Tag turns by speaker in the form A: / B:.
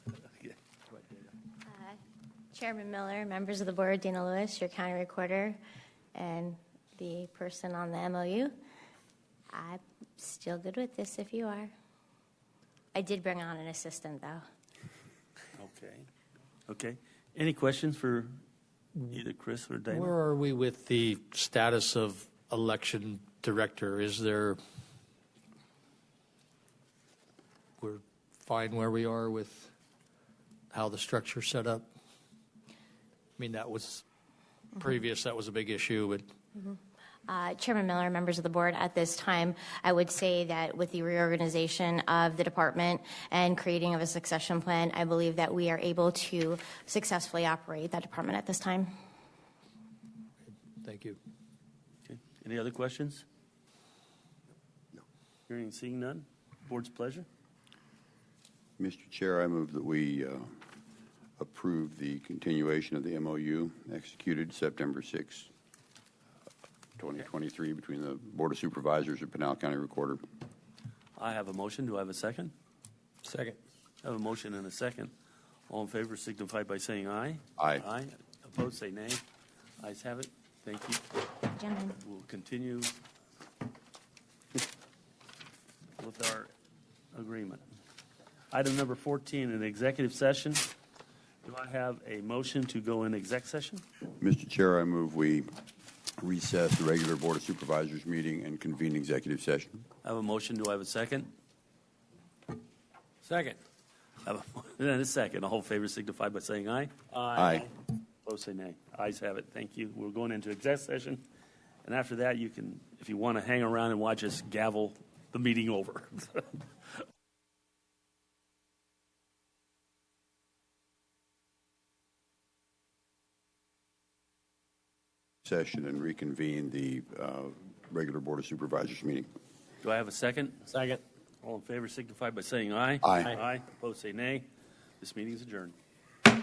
A: Chairman Miller, members of the board, Dana Lewis, your county recorder, and the person on the MOU. I'm still good with this if you are. I did bring on an assistant, though.
B: Okay. Okay. Any questions for either Chris or
C: Where
B: Dana?
C: are we with the status of election director? Is there, we're fine where we are with how the structure's set up? I mean, that was previous, that was a big issue, but
A: Uh, Chairman Miller, members of the board, at this time, I would say that with the reorganization of the department and creating of a succession plan, I believe that we are able to successfully operate that department at this time.
C: thank you.
B: Okay. Any other questions? No. Hearing and seeing none? Board's pleasure?
D: Mr. Chair, I move that we uh, approve the continuation of the MOU executed September 6, 2023, between the Board of Supervisors and Pinal County Recorder.
B: I have a motion. Do I have a second?
C: Second.
B: I have a motion and a second. All in favor signify by saying aye.
D: Aye.
B: Aye. Opposed, say nay. Ayes have it. Thank you.
A: Gentlemen.
B: We'll continue with our agreement. Item number 14, an executive session. Do I have a motion to go in exec session?
D: Mr. Chair, I move we recess the regular Board of Supervisors meeting and convene executive session.
B: I have a motion. Do I have a second?
C: Second.
B: I have a mo- And a second. All in favor signify by saying aye.
D: Aye.
B: Opposed, say nay. Ayes have it. Thank you. We're going into exec session. And after that, you can, if you want to hang around and watch us gavel the meeting over.
D: Session and reconvene the uh, regular Board of Supervisors meeting.
B: Do I have a second?
C: Second.
B: All in favor signify by saying aye.
D: Aye. Aye.
B: Aye. Opposed, say nay. This meeting is adjourned.